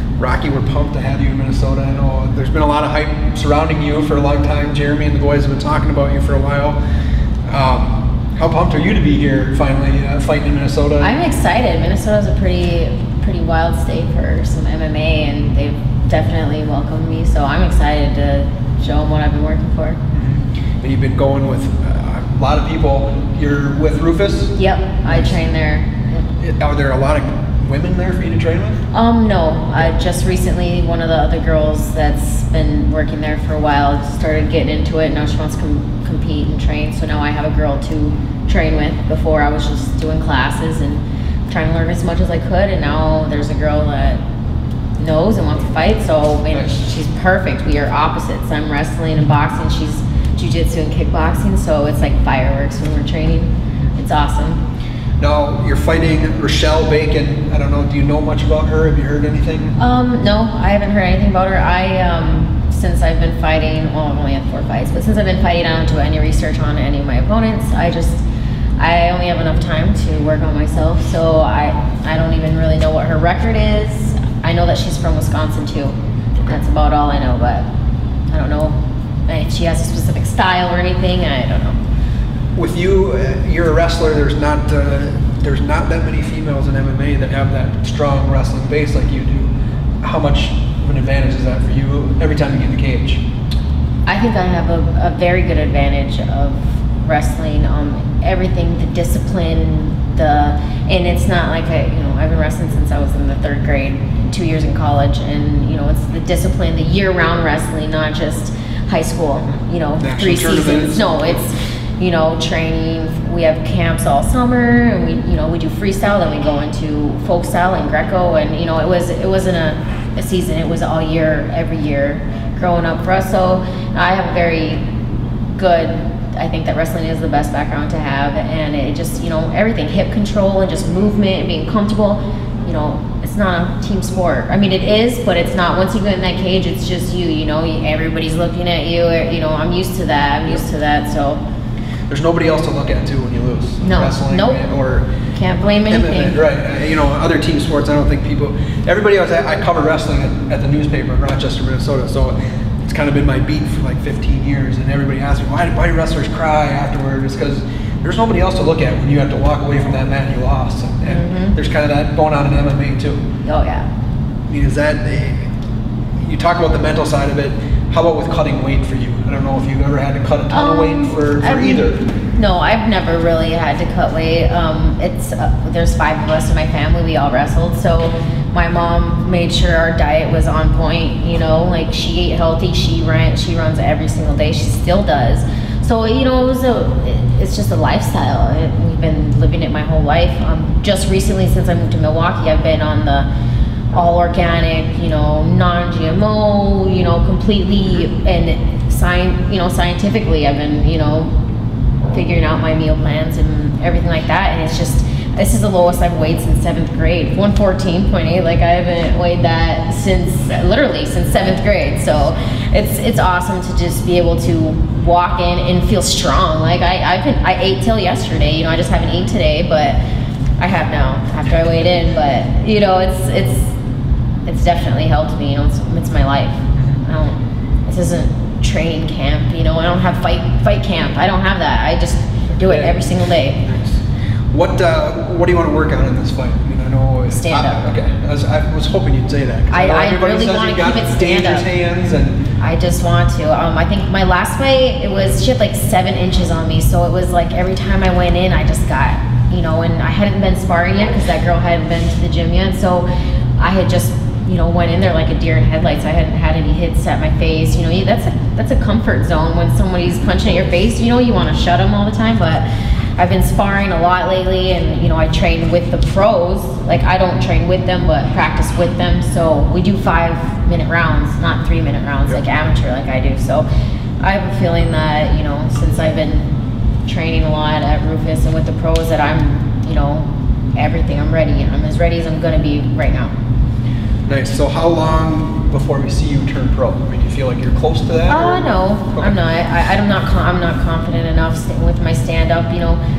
Rocky, we're pumped to have you in Minnesota. I know there's been a lot of hype surrounding you for a long time. Jeremy and the boys have been talking about you for a while. Um, how pumped are you to be here finally uh, fighting in Minnesota? I'm excited. Minnesota's a pretty pretty wild state for some MMA, and they've definitely welcomed me. So I'm excited to show them what I've been working for. And you've been going with uh, a lot of people. You're with Roufus. Yep, I train there. Are there a lot of women there for you to train with? Um, no. I just recently, one of the other girls that's been working there for a while started getting into it. Now she wants to com- compete and train. So now I have a girl to train with. Before I was just doing classes and trying to learn as much as I could. And now there's a girl that knows and wants to fight. So man, Nice. she's perfect. We are opposites. I'm wrestling and boxing. She's jujitsu and kickboxing. So it's like fireworks when we're training. It's awesome. Now you're fighting Rachelle Bacon. I don't know. Do you know much about her? Have you heard anything? Um, no, I haven't heard anything about her. I um, since I've been fighting, well, I've only had four fights, but since I've been fighting, I don't do any research on any of my opponents. I just, I only have enough time to work on myself, so I, I don't even really know what her record is. I know that she's from Wisconsin too. That's about all I know, but I don't know if she has a specific style or anything. I don't know. With you, uh, you're a wrestler. There's not uh, there's not that many females in MMA that have that strong wrestling base like you do. How much of an advantage is that for you every time you get in the cage? I think I have a, a very good advantage of wrestling. Um, everything, the discipline, the and it's not like I, you know, I've been wrestling since I was in the third grade, two years in college, and you know, it's the discipline, the year-round wrestling, not just high school. You know, National three seasons. No, it's you know, training. We have camps all summer, and we, you know, we do freestyle. Then we go into folk style and Greco, and you know, it was it wasn't a, a season. It was all year, every year, growing up for us. So I have a very good. I think that wrestling is the best background to have, and it just you know everything, hip control and just movement and being comfortable. You know, it's not a team sport. I mean, it is, but it's not. Once you get in that cage, it's just you. You know, everybody's looking at you. or, You know, I'm used to that. I'm used to that. So There's nobody else to look at too when you lose. No. Wrestling Nope. or can't blame anything. MMA, right? uh, You know, other team sports. I don't think people. Everybody else. I, I cover wrestling at, at the newspaper in Rochester, Minnesota. So it's kind of been my beat for like 15 years. And everybody asks me why, why do wrestlers cry afterward? It's because there's nobody else to look at when you have to walk away from that mat you lost. And, and Mhm. there's kind of that going on in MMA too. Oh yeah. I mean, is that you talk about the mental side of it? How about with cutting weight for you? I don't know if you've ever had to cut a ton of Um, weight for, for I've- either. No, I've never really had to cut weight. Um, it's uh, there's five of us in my family. We all wrestled, so my mom made sure our diet was on point. You know, like she ate healthy. She ran. She runs every single day. She still does. So you know, it was a. It's just a lifestyle. It, we've been living it my whole life. Um, just recently, since I moved to Milwaukee, I've been on the all organic, you know, non-GMO, you know, completely and science, you know, scientifically. I've been, you know, figuring out my meal plans and everything like that. And it's just, this is the lowest I've weighed since seventh grade. 114.8. Like I haven't weighed that since literally since seventh grade. So it's it's awesome to just be able to walk in and feel strong. Like I I've been, I ate till yesterday. You know, I just haven't eaten today, but I have now after I weighed in. But you know, it's it's it's definitely helped me. You know, it's, it's my life. I don't. This isn't training camp. You know, I don't have fight fight camp. I don't have that. I just do it every single day. What uh, what do you want to work on in this fight? I mean, I know Stand up. I, okay, I was, I was hoping you'd say that. I- I really wanna keep it stand up. hands and I just want to. Um, I think my last fight, it was she had like seven inches on me, so it was like every time I went in, I just got, you know, and I hadn't been sparring yet because that girl hadn't been to the gym yet, so I had just, you know, went in there like a deer in headlights. I hadn't had any hits at my face. You know, that's a that's a comfort zone when somebody's punching at your face. You know, you want to shut them all the time, but. I've been sparring a lot lately, and you know I train with the pros. Like I don't train with them, but practice with them. So we do five minute rounds, not three minute rounds like amateur, like I do. So I have a feeling that you know since I've been training a lot at Roufus and with the pros, that I'm you know everything. I'm ready. I'm as ready as I'm gonna be right now. Nice. So how long before we see you turn pro? I mean, do you feel like you're close to that? Uh, no, Okay. I'm not. I, I'm not. I'm not confident enough with my stand up. You know,